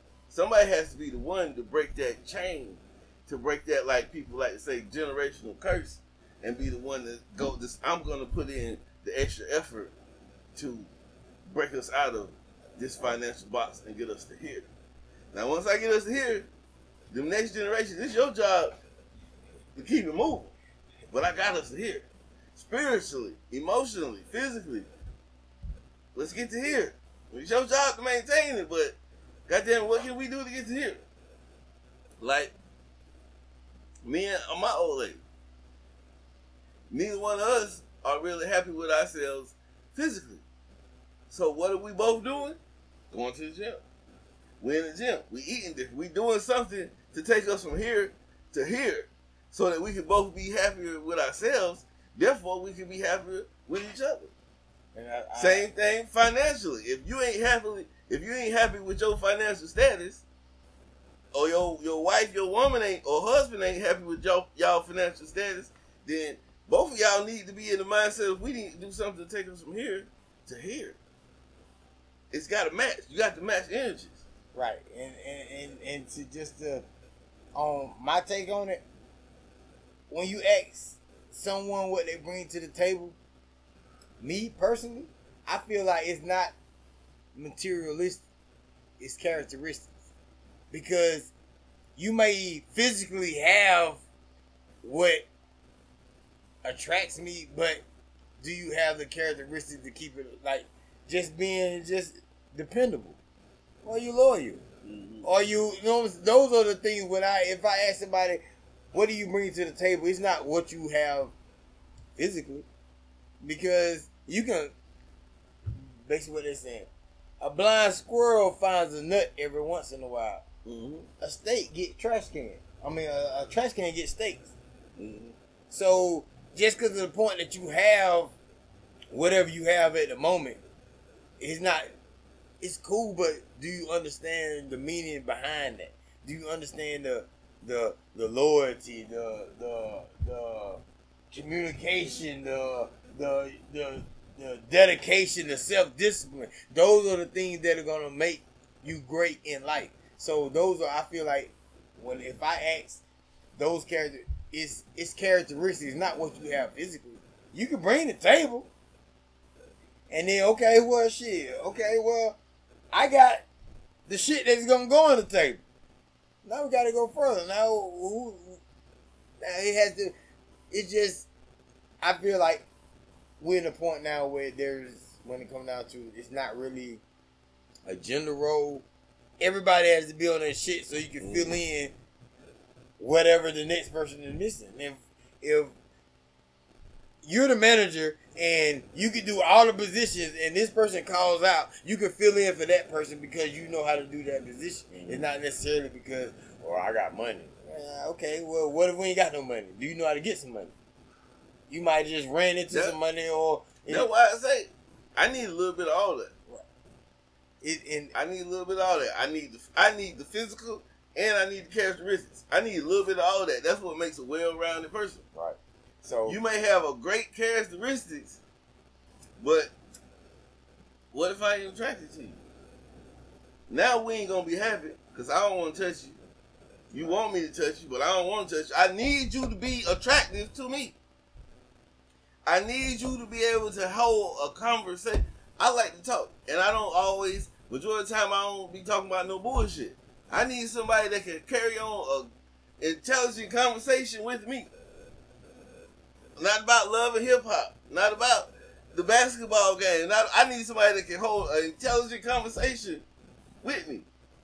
Somebody has to be the one to break that chain, to break that like people like to say generational curse, and be the one that go this. I'm gonna put in the extra effort to break us out of this financial box and get us to here. Now, once I get us to here, the next generation, it's your job to keep it moving. But I got us to here. Spiritually, emotionally, physically. Let's get to here. It's your job to maintain it, but goddamn, what can we do to get to here? Like, me and uh, my old lady, neither one of us are really happy with ourselves physically. So what are we both doing? Going to the gym. We in the gym. We eating different. We doing something to take us from here to here, so that we can both be happier with ourselves. Therefore, we can be happier with each other. And I, I, Same thing financially. If you ain't happily, if you ain't happy with your financial status, or your your wife, your woman ain't, or husband ain't happy with y'all y'all financial status, then both of y'all need to be in the mindset of we need to do something to take us from here to here. It's got to match. You got to match energies. Right, and and and, and to just to, um, my take on it, when you ask someone what they bring to the table, me personally, I feel like it's not materialistic; it's characteristics, because you may physically have what attracts me, but do you have the characteristics to keep it like just being just dependable? Are you loyal? Are you, you know, those are the things when I, if I ask somebody, what do you bring to the table? It's not what you have physically, because you can, basically what they're saying, a blind squirrel finds a nut every once in a while. Mm-hmm. A steak get trash can. I mean, a, a trash can get steaks. Mm-hmm. So just because of the point that you have whatever you have at the moment, it's not. It's cool, but do you understand the meaning behind that? Do you understand the the the loyalty, the the the communication, the the the the dedication, the self discipline? Those are the things that are gonna make you great in life. So those are I feel like when if I ask those characters, it's it's characteristics, not what you have physically. You can bring the table, and then okay, well shit, okay, well I got the shit that's gonna go on the table. Now we gotta go further. Now who? Now it has to. It just. I feel like we're in a point now where there's when it comes down to it's not really a gender role. Everybody has to be on their shit so you can fill mm-hmm. in whatever the next person is missing. If if you're the manager and you can do all the positions and this person calls out, you can fill in for that person because you know how to do that position. It's not necessarily because, oh, I got money. Uh, okay, well, what if we ain't got no money? Do you know how to get some money? You might just ran into That- some money or That's know, why I say I need a little bit of all that. it, and I need a little bit of all that. I need the I need the physical and I need the characteristics. I need a little bit of all that. That's what makes a well-rounded person. right. So You may have a great characteristics, but what if I ain't attracted to you? Now we ain't gonna be happy because I don't want to touch you. You want me to touch you, but I don't want to touch you. I need you to be attractive to me. I need you to be able to hold a conversation. I like to talk, and I don't always. Majority of the time, I don't be talking about no bullshit. I need somebody that can carry on a intelligent conversation with me. Not about love and hip hop. Not about the basketball game. Not, I need somebody that can hold an intelligent conversation with me.